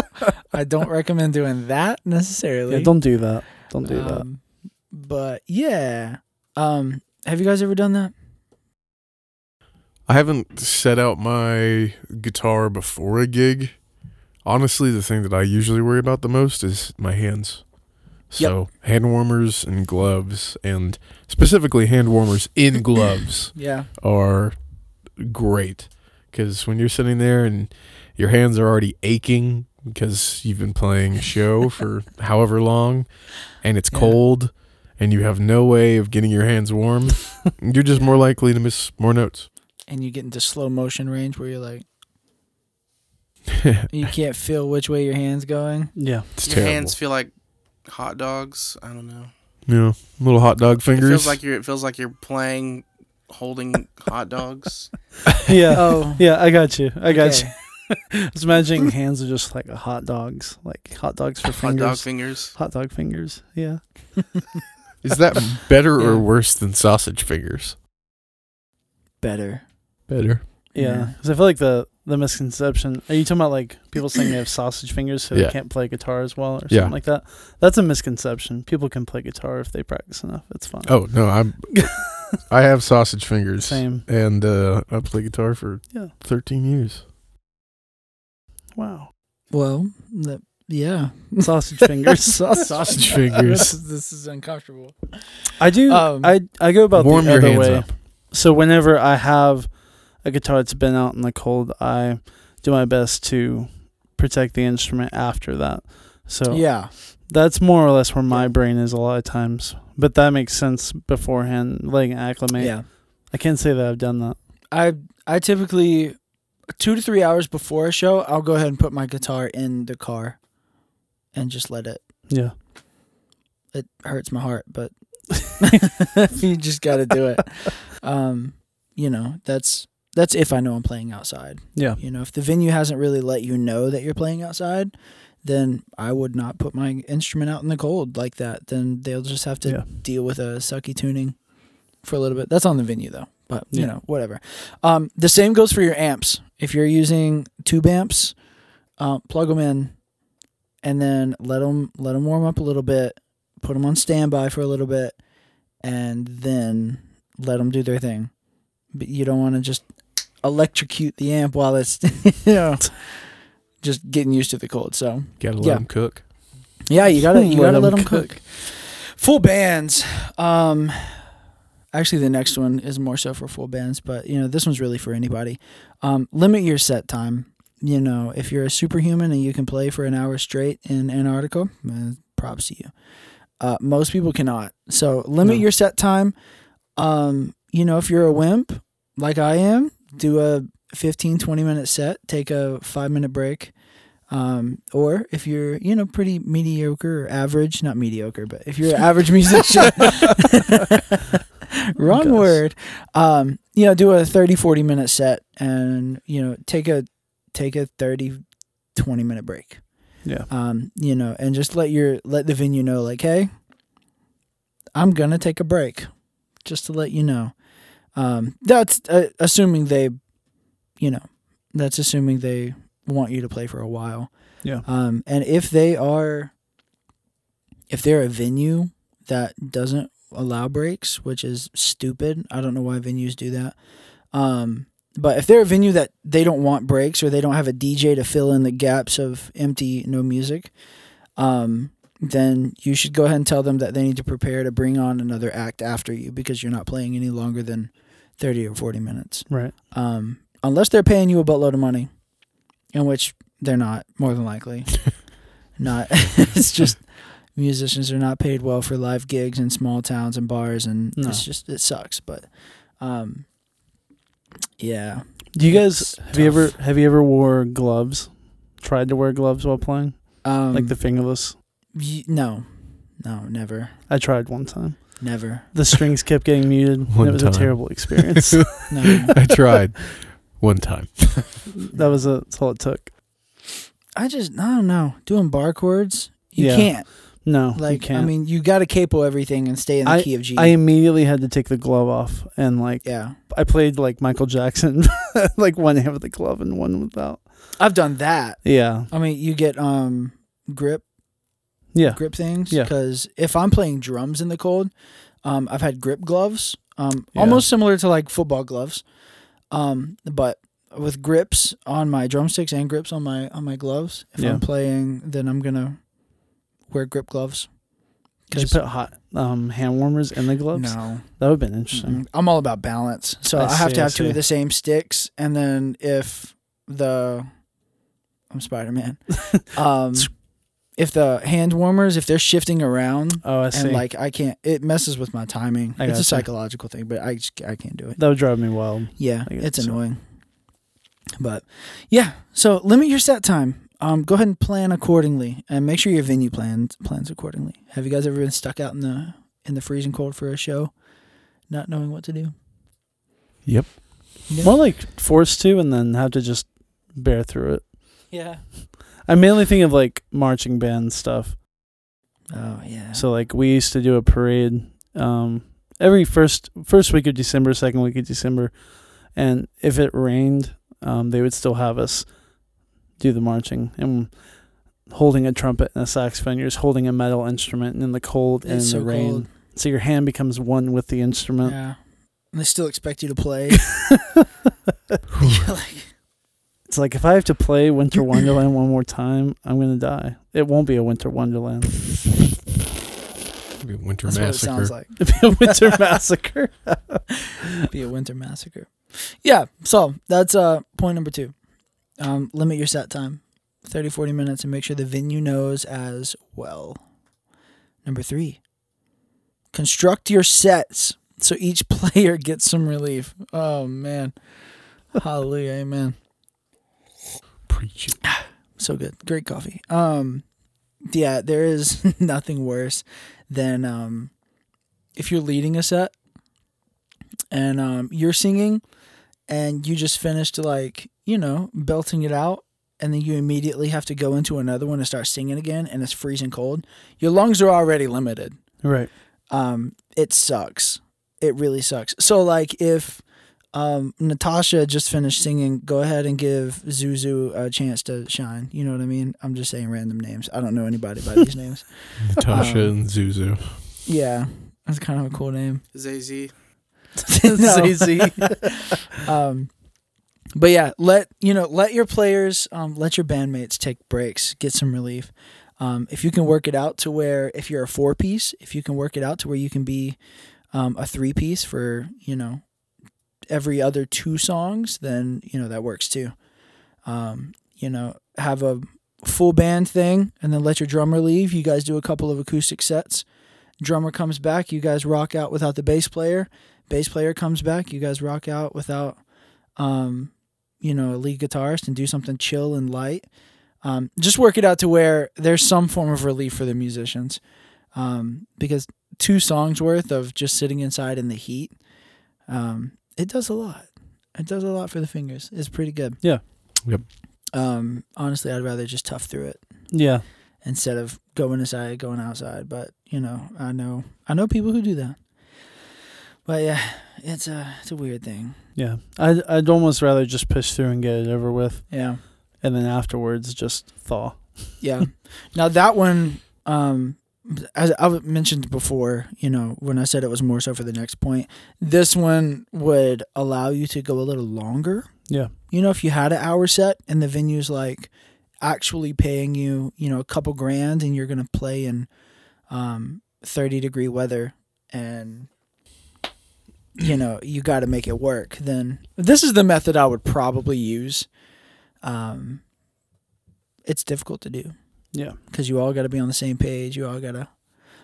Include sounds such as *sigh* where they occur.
I don't recommend doing that necessarily. Yeah, don't do that. Don't do that. Um, But yeah, um, have you guys ever done that? I haven't set out my guitar before a gig. Honestly, the thing that I usually worry about the most is my hands. So, hand warmers and gloves, and specifically hand warmers in *coughs* gloves, Yeah. are great. Because when you're sitting there and your hands are already aching because you've been playing a show *laughs* for however long and it's Yeah. cold and you have no way of getting your hands warm, *laughs* you're just more likely to miss more notes. And you get into slow motion range where you're like, *laughs* you can't feel which way your hand's going. Yeah. It's Your terrible. hands feel like hot dogs. I don't know. Yeah, little hot dog It fingers. feels like you're. It feels like you're playing holding hot dogs. *laughs* yeah. Oh, Yeah, I got you. I got okay. you. *laughs* I was imagining hands are just like hot dogs, like hot dogs for fingers. hot fingers. dog fingers. Hot dog fingers. Yeah. *laughs* Is that better or worse than sausage fingers? better. Better. Yeah. Yeah. Because I feel like the the misconception. Are you talking about like people saying they have *clears throat* sausage fingers so Yeah. they can't play guitar as well or something Yeah. like that? That's a misconception. People can play guitar if they practice enough. It's fine. Oh no, I'm. *laughs* I have sausage fingers, Same. and uh, I play guitar for Yeah. 13 years. Wow. Well, the, yeah. Sausage *laughs* fingers. Sausage fingers. this, *laughs* this is uncomfortable. I do. Um, I I go about Warm the your other hands way. up. So whenever I have a guitar that's been out in the cold, I do my best to protect the instrument after that. So Yeah. that's more or less where my brain is a lot of times. But that makes sense beforehand, letting acclimate. Yeah. I can't say that I've done that. I I typically two to three hours before a show, I'll go ahead and put my guitar in the car and just let it. Yeah. It hurts my heart, but *laughs* *laughs* you just got to do it. Um, you know, that's that's if I know I'm playing outside. Yeah. You know, if the venue hasn't really let you know that you're playing outside, then I would not put my instrument out in the cold like that. Then they'll just have to Yeah. deal with a sucky tuning for a little bit. That's on the venue though, but you Yeah. know, whatever. Um, the same goes for your amps. If you're using tube amps, uh, plug them in, and then let them let them warm up a little bit. Put them on standby for a little bit, and then let them do their thing. But you don't want to just electrocute the amp while it's *laughs* you know just getting used to the cold. So Gotta let Yeah. them cook. yeah, you gotta you *laughs* Let gotta 'em let them cook. cook. Full bands. Um, actually, the next one is more so for full bands, but you know this one's really for anybody. Um, limit your set time. You know, if you're a superhuman and you can play for an hour straight in Antarctica, uh, props to you. Uh, most people cannot. So limit No. your set time. Um, you know, if you're a wimp like I am, do a 15, 20 minute set, take a five minute break. Um, or if you're, you know, pretty mediocre or average, not mediocre, but if you're an average *laughs* musician, wrong Gosh. word. Um, you know, do a 30, 40 minute set and, you know, take a, take a 30, 20 minute break. Yeah. Um, you know, and just let your, let the venue know like, Hey, I'm going to take a break just to let you know. Um, that's uh, assuming they, you know, that's assuming they want you to play for a while. Yeah. Um, and if they are, if they're a venue that doesn't allow breaks, which is stupid, I don't know why venues do that. Um, but if they're a venue that they don't want breaks or they don't have a DJ to fill in the gaps of empty no music, um, then you should go ahead and tell them that they need to prepare to bring on another act after you because you're not playing any longer than 30 or 40 minutes. Right. Um, unless they're paying you a buttload of money, in which they're not, more than likely. *laughs* not. *laughs* it's just musicians are not paid well for live gigs in small towns and bars, and No. it's just it sucks. But, um, yeah, Do you guys have you ever have you ever wore gloves? Tried to wear gloves while playing, um, like the fingerless. y- no, no, never, I tried one time. Never, *laughs* The strings kept getting muted. and One it was time. a terrible experience. *laughs* no. I tried one time. *laughs* that was a, that's all it took. I just I don't know doing bar chords. You Yeah. can't No, you like. can't. I mean, you got to capo everything and stay in the key of G. I immediately had to take the glove off and like yeah, I played like Michael Jackson, like one hand with the glove and one without. I've done that. Yeah, I mean, you get um grip yeah, grip things. Yeah. Because if I'm playing drums in the cold, um, I've had grip gloves, um, Yeah. almost similar to like football gloves, um, but with grips on my drumsticks and grips on my on my gloves. If Yeah. I'm playing, then I'm gonna wear grip gloves. Did you put hot um, hand warmers in the gloves? no, That would have been interesting. I'm all about balance. So I I, have see, to have two of the same sticks, and then if the I'm Spider Man, *laughs* um, if the hand warmers if they're shifting around Oh, I see. and like I can't, it messes with my timing. I it's a gotcha. psychological thing, but I just I can't do it. that would drive me wild. Yeah, I get it's so- annoying. But yeah, so limit your set time. Um, go ahead and plan accordingly, and make sure your venue plans plans accordingly. Have you guys ever been stuck out in the in the freezing cold for a show, not knowing what to do? Yep. Yeah. More like forced to, and then have to just bear through it. Yeah. I mainly think of like marching band stuff. Oh yeah. So like we used to do a parade um, every first first week of December, second week of December, and if it rained, um, they would still have us do the marching and holding a trumpet and a saxophone. You're just holding a metal instrument in the cold and in it's the rain. cold. So your hand becomes one with the instrument. Yeah. And they still expect you to play. *laughs* *laughs* like, It's like if I have to play Winter Wonderland one more time, I'm gonna die. It won't be a Winter Wonderland. Maybe a winter that's what it sounds like. It'll *laughs* be a Winter *laughs* Massacre. Be a winter massacre. Yeah. So that's uh point number two. Um, limit your set time, 30, 40 minutes, and make sure the venue knows as well. Number three. Construct your sets so each *laughs* player gets some relief. Oh man. Hallelujah. Amen. Preach *sighs* it. so good great coffee um yeah there is *laughs* nothing worse than um if you're leading a set and um you're singing and you just finished like you know belting it out and then you immediately have to go into another one and start singing again and it's freezing cold your lungs are already limited right. um, it sucks. It really sucks. So like if um, Natasha just finished singing, go ahead and give Zuzu a chance to shine. You know what I mean? I'm just saying random names. I don't know anybody by these *laughs* names. Natasha Um, and Zuzu. Yeah, that's kind of a cool name. Zay *laughs* *laughs* No. ZZ. um, but yeah, let you know, let your players, um, let your bandmates take breaks, get some relief. Um, if you can work it out to where, if you're a four piece, if you can work it out to where you can be um, a three piece for you know every other two songs, then you know that works too. Um, you know, have a full band thing, and then let your drummer leave. You guys do a couple of acoustic sets. Drummer comes back. You guys rock out without the bass player bass player comes back, you guys rock out without, um, you know, a lead guitarist and do something chill and light. Um, just work it out to where there's some form of relief for the musicians, um, because two songs worth of just sitting inside in the heat, um, it does a lot. It does a lot for the fingers. It's pretty good. Yeah. Yep. Um, honestly, I'd rather just tough through it yeah. instead of going inside, going outside. But you know, I know, I know people who do that. But yeah, it's a it's a weird thing. Yeah. I'd, I'd almost rather just push through and get it over with, Yeah, and then afterwards just thaw. yeah. now that one, um, as I mentioned before, you know, when I said it was more so for the next point, this one would allow you to go a little longer. Yeah. You know, if you had an hour set and the venue's like actually paying you, you know, a couple grand and you're gonna play in um, 30 degree weather and you know you got to make it work then this is the method i would probably use um, it's difficult to do Yeah. because you all got to be on the same page you all got to